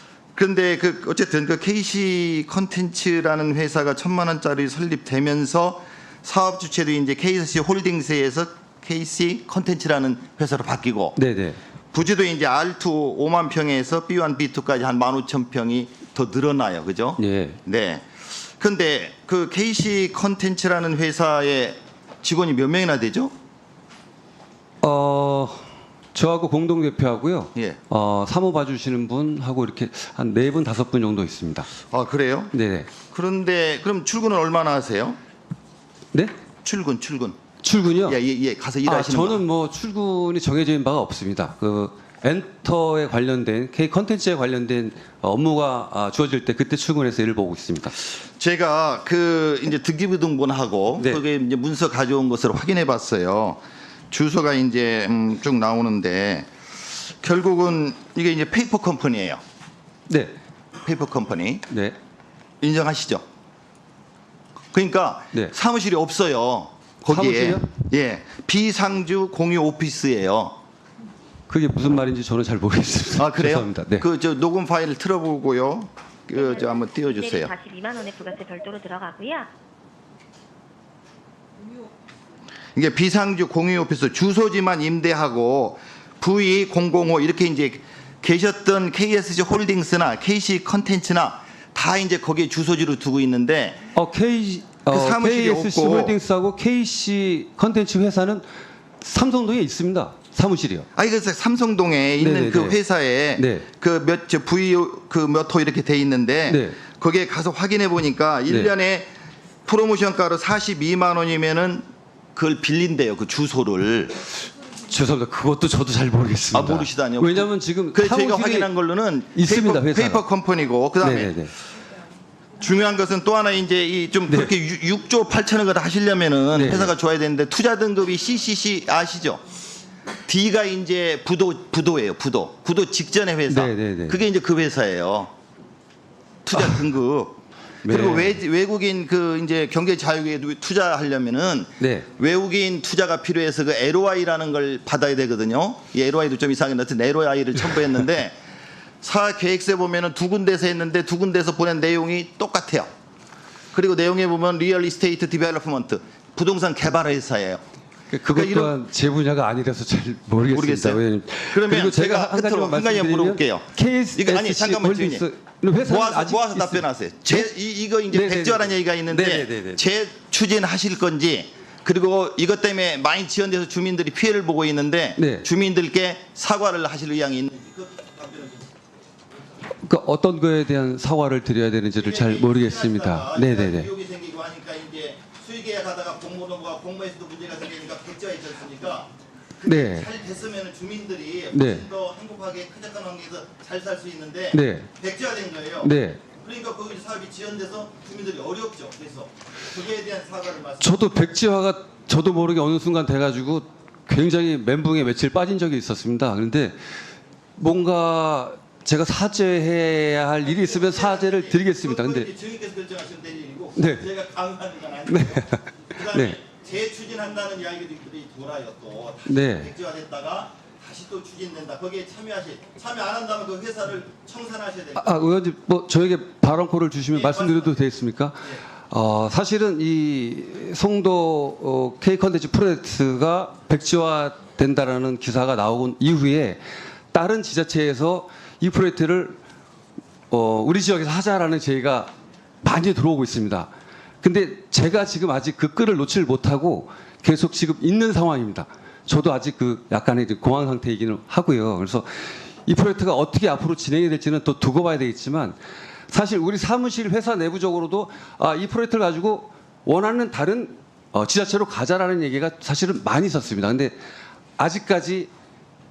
그런데 그 어쨌든 그 KC 컨텐츠라는 회사가 천만 원짜리 설립되면서 사업 주체도 이제 KC 홀딩스에서 KC 컨텐츠라는 회사로 바뀌고 네, 네. 부지도 이제 R2 5만 평에서 B1, B2까지 한 15,000평이 더 늘어나요. 그죠? 예. 네. 근데 그 KC 컨텐츠라는 회사의 직원이 몇 명이나 되죠? 어 저하고 공동 대표하고요. 예. 어 사무 봐주시는 분하고 이렇게 한 네 분 다섯 분 정도 있습니다. 아, 그래요? 네. 그런데 그럼 출근은 얼마나 하세요? 네? 출근, 출근. 출근이요? 예, 예, 예. 가서 아, 일하시는 거. 저는 뭐 출근이 정해져 있는 바가 없습니다. 그 엔터에 관련된 K 컨텐츠에 관련된 업무가 아, 주어질 때 그때 출근해서 일을 보고 있습니다. 제가 그 이제 등기부등본하고 네. 그게 이제 문서 가져온 것을 확인해 봤어요. 주소가 이제 음, 쭉 나오는데 결국은 이게 이제 페이퍼 컴퍼니예요. 네, 페이퍼 컴퍼니 네, 인정하시죠? 그러니까 네. 사무실이 없어요. 거기에 사무실이요? 예 비상주 공유 오피스예요. 그게 무슨 말인지 저는 잘 모르겠습니다. 아 그래요? 죄송합니다. 네. 그 저 녹음 파일을 틀어보고요. 그 저 한번 띄워 주세요. 42만 원의 부가세 별도로 들어가고요. 이게 비상주 공유 오피스 주소지만 임대하고 V005 이렇게 이제 계셨던 KSG 홀딩스나 KC 컨텐츠나 다 이제 거기에 주소지로 두고 있는데 어, K 그 어, 사무실이 KSC 없고. 홀딩스하고 KC 컨텐츠 회사는 삼성동에 있습니다. 사무실이요. 아 이거 삼성동에 있는 네네네. 그 회사에 네. 그몇저 V 그몇 호 이렇게 돼 있는데 네. 거기에 가서 확인해 보니까 일년에 프로모션 가로 42만 원이면은 그걸 빌린대요. 그 주소를. 죄송합니다. 그것도 저도 잘 모르겠습니다. 아, 모르시다니요? 왜냐하면 지금 그래서 사무실이 확인한 걸로는 있습니다, 페이퍼, 회사가. 페이퍼 컴퍼니고 그다음에 네네네. 중요한 것은 또 하나 이제 이 좀 네. 그렇게 6, 조 8천억을 하시려면은 네. 회사가 좋아야 되는데 투자 등급이 CCC 아시죠? D가 이제 부도 부도예요. 부도. 부도 직전의 회사. 네, 네, 네. 그게 이제 그 회사예요. 투자 등급. 네. 그리고 외, 외국인 그 이제 경제 자유에 투자하려면은 네. 외국인 투자가 필요해서 그 LOI라는 걸 받아야 되거든요. 이 LOI도 좀 이상한데 하여튼 LOI를 첨부했는데 사 계획서에 보면은 두 군데서 했는데 두 군데서 보낸 내용이 똑같아요. 그리고 내용에 보면 리얼 이스테이트 디벨로프먼트 부동산 개발 회사예요. 그것 그러니까 또한 제 분야가 아니라서 잘 모르겠습니다. 모르겠어요. 그러면 제가 제가 한 가지만 말씀드리면 물어볼게요. KSC 이거 아니, 잠깐만, 회사는 모아서 모아서 있- 답변하세요. 제 이, 이거 이제 네네네. 백지화라는 얘기가 있는데. 재추진하실 건지 그리고 이것 때문에 많이 지연돼서 주민들이 피해를 보고 있는데 네. 주민들께 사과를 하실 의향이 있는지 그그 어떤 거에 대한 사과를 드려야 되는지를 잘 모르겠습니다. 네네네. 네. 잘 됐으면 주민들이 훨씬 네. 더 행복하게 쾌적한 환경에서 잘 살 수 있는데 네. 백지화된 거예요. 네. 그러니까 거기 사업이 지연돼서 주민들이 어렵죠. 그래서 그거에 대한 사과를 말씀. 저도 백지화가 저도 모르게 어느 순간 돼가지고 굉장히 멘붕에 며칠 빠진 적이 있었습니다. 그런데 뭔가 제가 사죄해야 할 일이 있으면 사죄를 드리겠습니다. 근데 증인께서 결정하시면 될 일이고 네. 제가 강요하는 건 아니고. 그다음에 네. 재추진한다는 이야기들이 돌아요 또. 네. 백지화됐다가 다시 또 추진된다. 거기에 참여하실 참여 안 한다면 그 회사를 청산하셔야 됩니다. 아, 의원님 뭐 저에게 발언권을 주시면 예, 말씀드려도 되겠습니까? 어, 사실은 이 송도 어, K 컨텐츠 프로젝트가 백지화 된다라는 기사가 나온 이후에 다른 지자체에서 이 프로젝트를 어, 우리 지역에서 하자라는 제의가 많이 들어오고 있습니다. 근데 제가 지금 아직 그 끈을 놓지를 못하고 계속 지금 있는 상황입니다. 저도 아직 그 약간의 공황 상태이기는 하고요. 그래서 이 프로젝트가 어떻게 앞으로 진행이 될지는 또 두고 봐야 되겠지만 사실 우리 사무실 회사 내부적으로도 아, 이 프로젝트를 가지고 원하는 다른 어, 지자체로 가자라는 얘기가 사실은 많이 있었습니다. 근데 아직까지